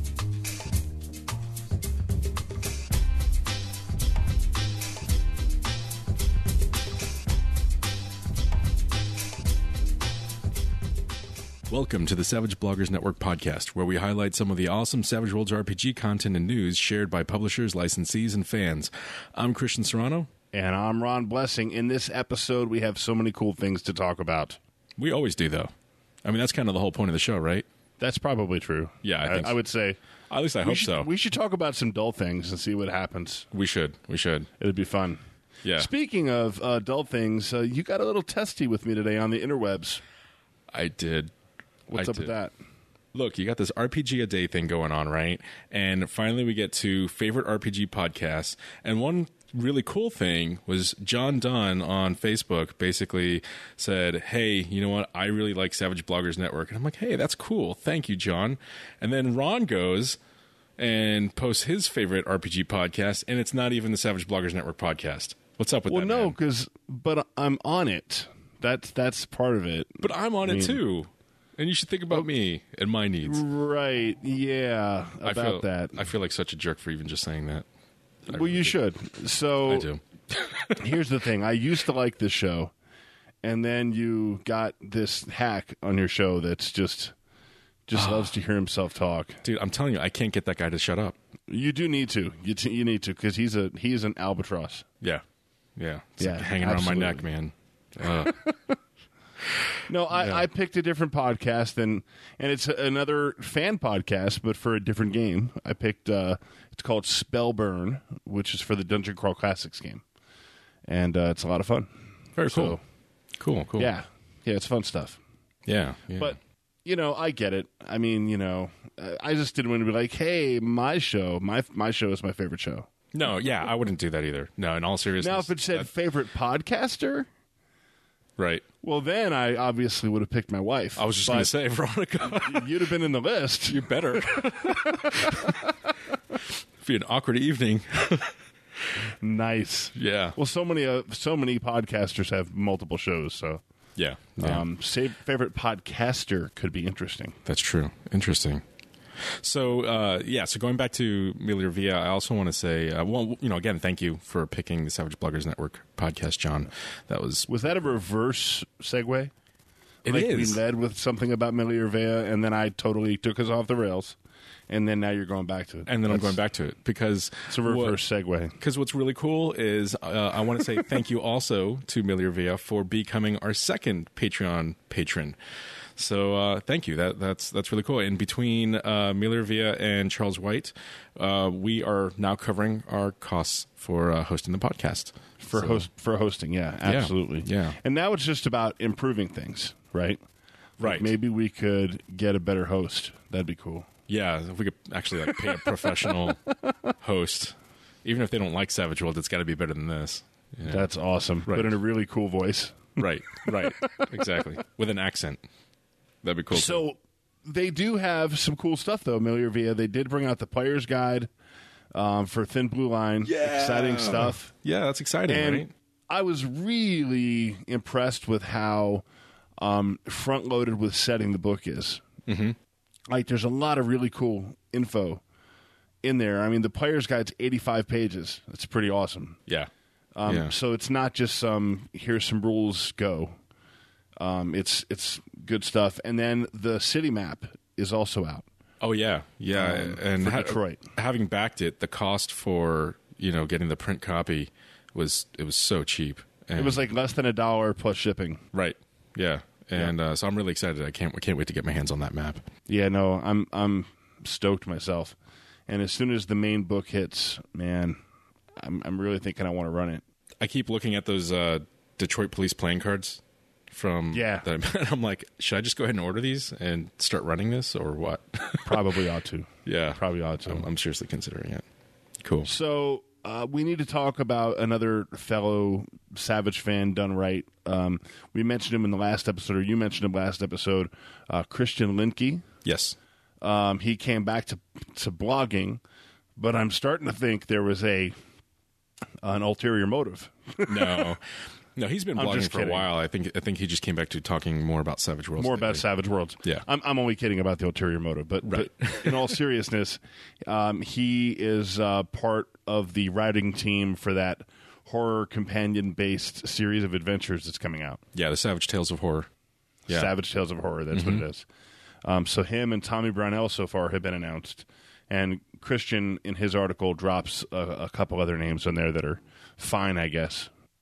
Welcome to the Savage Bloggers Network podcast, where we highlight some of the awesome Savage Worlds RPG content and news shared by publishers, licensees, and fans. I'm Christian Serrano. And I'm Ron Blessing. In this episode, we have so many cool things to talk about. We always do, though. I mean, that's kind of the whole point of the show, right? That's probably true. Yeah, I think so. would say. At least I we hope should, so. We should talk about some dull things and see what happens. We should. We should. It would be fun. Yeah. Speaking of uh, dull things, uh, you got a little testy with me today on the interwebs. I did. What's I up with did. that? Look, you got this RPG a day thing going on, right? And finally, we get to favorite RPG podcasts. And one really cool thing was John Dunn on Facebook basically said, Hey, you know what? I really like Savage Bloggers Network. And I'm like, Hey, that's cool. Thank you, John. And then Ron goes and posts his favorite RPG podcast, and it's not even the Savage Bloggers Network podcast. What's up with Well, that? no, man? because but I'm on it. That's that's part of it. But I'm on it mean- oh, too. And you should think about me and my needs. Right? Yeah. I About feel, that. I feel like such a jerk for even just saying that. I well, you really do. should. So I do. here's the thing: I used to like this show, and then you got this hack on your show that's just just loves to hear himself talk. Dude, I'm telling you, I can't get that guy to shut up. You do need to. You t- you need to because he's a he's an albatross. Yeah. Yeah. It's Yeah, like hanging around my absolutely. neck, man. Uh, No, I, I picked a different podcast and and it's another fan podcast, but for a different game. I picked uh, it's called Spellburn, which is for the Dungeon Crawl Classics game, and uh, it's a lot of fun. very cool. So- cool, cool. Yeah, yeah, it's fun stuff. Yeah. yeah. But you know, I get it. I mean, you know, I I just didn't want to be like, hey, my show, my my show is my favorite show. no, yeah, I wouldn't do that either. No, in all seriousness. Now, if it said that- favorite podcaster, right. well, then I obviously would have picked my wife. I was just going to say, Veronica, say you'd have been in the list. you better. be an awkward evening. Nice. Yeah. Well, so many uh, so many podcasters have multiple shows, so yeah. yeah. um, save, favorite podcaster could be interesting. That's true. Interesting. So uh, yeah, so going back to Melia Villa, I also want to say, uh, well, you know, again, thank you for picking the Savage Bloggers Network podcast, John. That was Was that a reverse segue? it like is. we led with something about Miliarvea, and then I totally took us off the rails, and then now you're going back to it. and then I'm going back to it because It's a reverse segue. Because what's really cool is uh, I want to say thank you also to Miller Villa for becoming our second Patreon patron. So uh, thank you. That that's that's really cool. And between uh, Miller Villa and Charles White, uh, we are now covering our costs for uh, hosting the podcast. for So- host for hosting. Yeah, absolutely. yeah. And now it's just about improving things, right? Right. Maybe we could get a better host. That'd be cool. Yeah, if we could actually like pay a professional host, even if they don't like Savage World, it's got to be better than this. Yeah. That's awesome. Right. But in a really cool voice. right, right, exactly. With an accent, that'd be cool. too. So they do have some cool stuff though, Miller Villa. They did bring out the player's guide um, for Thin Blue Line. Yeah. Exciting stuff. Yeah, that's exciting, And right? I was really impressed with how um, front loaded with setting the book is. Mm-hmm. Like, there's a lot of really cool info in there. I mean, the player's guide's 85 pages. That's pretty awesome. Yeah. Um, yeah. So it's not just some here's some rules go. Um, it's it's good stuff. And then the city map is also out. Oh yeah, yeah. Um, and for Detroit. having backed it, the cost for you know getting the print copy was it was so cheap. And, It was like less than a dollar plus shipping. right, yeah. And Uh, so I'm really excited. I can't I can't wait to get my hands on that map. Yeah, no, I'm I'm stoked myself. And as soon as the main book hits, man, I'm I'm really thinking I want to run it. I keep looking at those uh, Detroit police playing cards from Yeah. That I'm, I'm like, should I just go ahead and order these and start running this or what? Probably ought to. yeah, Probably ought to. I'm, I'm seriously considering it. Cool. So uh, we need to talk about another fellow Savage fan done right. Um, we mentioned him in the last episode, or you mentioned him last episode, uh, Christian Linke. Yes. Um, he came back to to blogging, but I'm starting to think there was a an ulterior motive. No. No, he's been I'm blogging just for a kidding. while. I think I think he just came back to talking more about Savage Worlds. More about lately. Savage Worlds. Yeah. I'm, I'm only kidding about the ulterior motive, but, but in all seriousness, um, he is uh, part of the writing team for that horror companion based series of adventures that's coming out. Yeah, the Savage Tales of Horror. Yeah. Mm-hmm. Savage Tales of Horror. That's what it is. Um, so him and Tommy Brownell so far have been announced, and Christian in his article drops a, a couple other names on there that are fine, I guess.